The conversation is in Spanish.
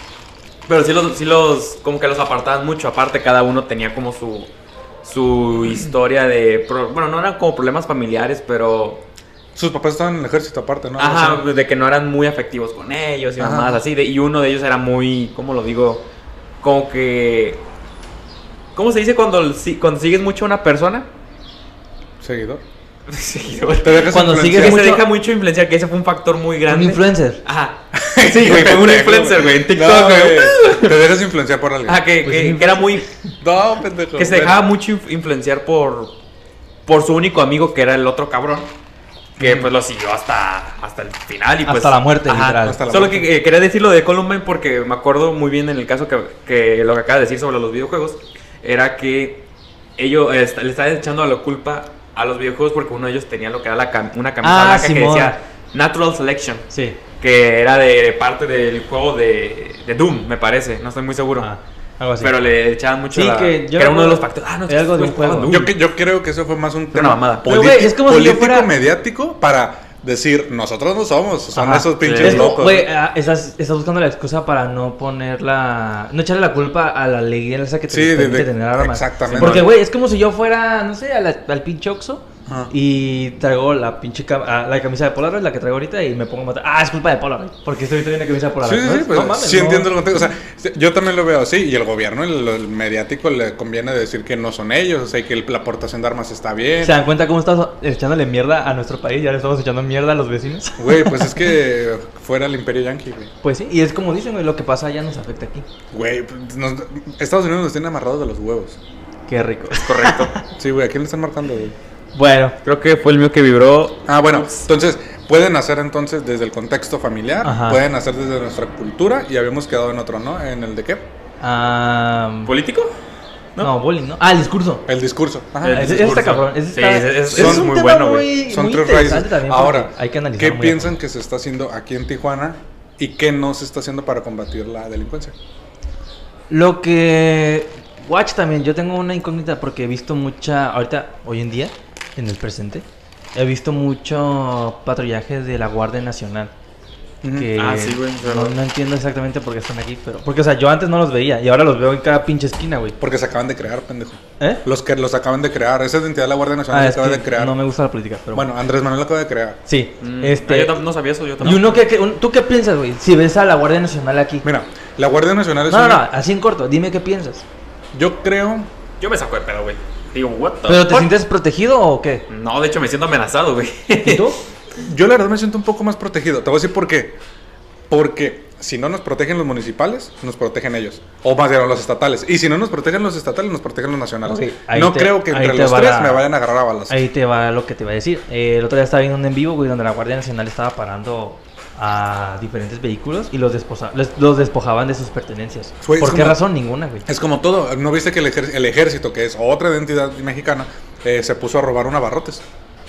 pero sí los, sí los, como que los apartaban mucho. Aparte, cada uno tenía como su, su historia de, pro- bueno, no eran como problemas familiares, pero, Sus papás estaban en el ejército aparte, ¿no? ajá, O sea, pues, de que no eran muy afectivos con ellos y Ajá. más así. de- y uno de ellos era muy, ¿cómo lo digo? Como que, ¿cómo se dice cuando, el si- cuando sigues mucho a una persona? seguidor. Seguidor. Te dejas Cuando Que influenciar. sigues- se mucho- deja mucho influenciar, que ese fue un factor muy Un grande. influencer. Ajá. Sí, güey, fue un influencer, güey, en TikTok, No, güey. Te dejas influenciar por alguien. Ajá, que- Pues que- sí. que era muy No, pendejo. Que se Bueno, dejaba mucho inf- influenciar por, por su único amigo, que era el otro cabrón. Que pues lo siguió hasta, hasta el final. Y, Hasta pues, la muerte, literal. hasta la Solo muerte. que eh, quería decir lo de Columbine porque me acuerdo muy bien en el caso que, que lo que acaba de decir sobre los videojuegos. Era que ellos eh, le estaban echando la culpa a los videojuegos porque uno de ellos tenía lo que era la cam- una camisa Ah, blanca que Simón. decía Natural Selection. Sí. Que era de parte del juego de, de Doom, me parece. No estoy muy seguro. Ah, algo así. Pero le echaban mucho Sí, la- que que yo era no- uno de los factores. Ah, no, es era que algo de un estos güeyes juego. jugaban Yo, que- yo creo que eso fue más un tema mamada. politi- Pero, güey, es como si yo político fuera- mediático para decir nosotros no somos, son Ajá. esos Sí. pinches Es como, locos. güey, ah, estás, estás buscando la excusa para no ponerla. No echarle la culpa a la ley esa que te Sí, de- permite de- tener armas. exactamente. Porque, güey, es como si yo fuera, no sé, a la- al pinche Oxxo Ajá. y traigo la pinche cam- ah, la camisa de Polaroid, la que traigo ahorita, y me pongo a matar. Ah, es culpa de Polaroid. Porque estoy trayendo una camisa de Polaroid. Sí, sí, ¿no? sí, pues, No mames, sí no. entiendo el contexto. O sea, sí, yo también lo veo así. Y el gobierno, el, el mediático, le conviene decir que no son ellos. O sea, y que el- la aportación de armas está bien. ¿Se dan cuenta cómo estás echándole mierda a nuestro país? Ya le estamos echando mierda a los vecinos. Güey, pues es que fuera el imperio yanqui, güey. Pues sí, y es como dicen, güey, lo que pasa allá nos afecta aquí. Güey, pues, nos- Estados Unidos nos tiene amarrados de los huevos. Qué rico. Correcto. Sí, güey, ¿a quién le están marcando, güey? Bueno, Creo que fue el mío que vibró. Ah, bueno, entonces pueden hacer entonces desde el contexto familiar, Ajá. pueden hacer desde nuestra cultura y habíamos quedado en otro, ¿no? En el de qué? ah, ¿Político? no, bowling, ¿no? Ah, el discurso. El discurso. Ajá. El Ah, ese- ese discurso. está cabrón. ese Sí, está- ese- ese- es son un muy tema bueno, muy, Son muy tres interesante raíces. también porque Ahora, hay que analizar. ¿qué piensan que se está haciendo aquí en Tijuana y qué no se está haciendo para combatir la delincuencia? Lo que. Watch también, yo tengo una incógnita porque he visto mucha. Ahorita, hoy en día, en el presente, he visto mucho patrullaje de la Guardia Nacional. Que Ah, sí, güey, claro. no, no entiendo exactamente por qué están aquí, pero. Porque, o sea, yo antes no los veía y ahora los veo en cada pinche esquina, güey. Porque se acaban de crear, pendejo. ¿Eh? Los que los acaban de crear, esa identidad de la Guardia Nacional Ah, se es acaba de que crear. no me gusta la política, pero. Bueno, Andrés Manuel la acaba de crear. Sí. Mm, ah, este, yo tam- no sabía eso, yo ¿Y tampoco. uno que, ¿Tú qué piensas, güey? Si ves a la Guardia Nacional aquí. Mira, pues, la Guardia Nacional es No, no, no, una- así en corto, dime qué piensas. yo creo Yo me saco de pedo, güey. Digo, what the ¿Pero te fuck? sientes protegido o qué? No, de hecho me siento amenazado, güey. ¿Y tú? Yo la verdad me siento un poco más protegido. Te voy a decir por qué. Porque si no nos protegen los municipales, nos protegen ellos. O más bien los estatales. Y si no nos protegen los estatales, nos protegen los nacionales. Ok, ahí no te- creo que ahí entre te los va tres la- me vayan a agarrar a balas. Ahí te va lo que te iba a decir. Eh, el otro día estaba viendo un en vivo, güey, donde la Guardia Nacional estaba parando a diferentes vehículos y los, desposa- les- los despojaban de sus pertenencias. Güey, es ¿Por qué como- razón? Ninguna, güey. Es como todo. ¿No viste que el, ejer- el ejército, que es otra identidad mexicana, eh, se puso a robar un abarrotes?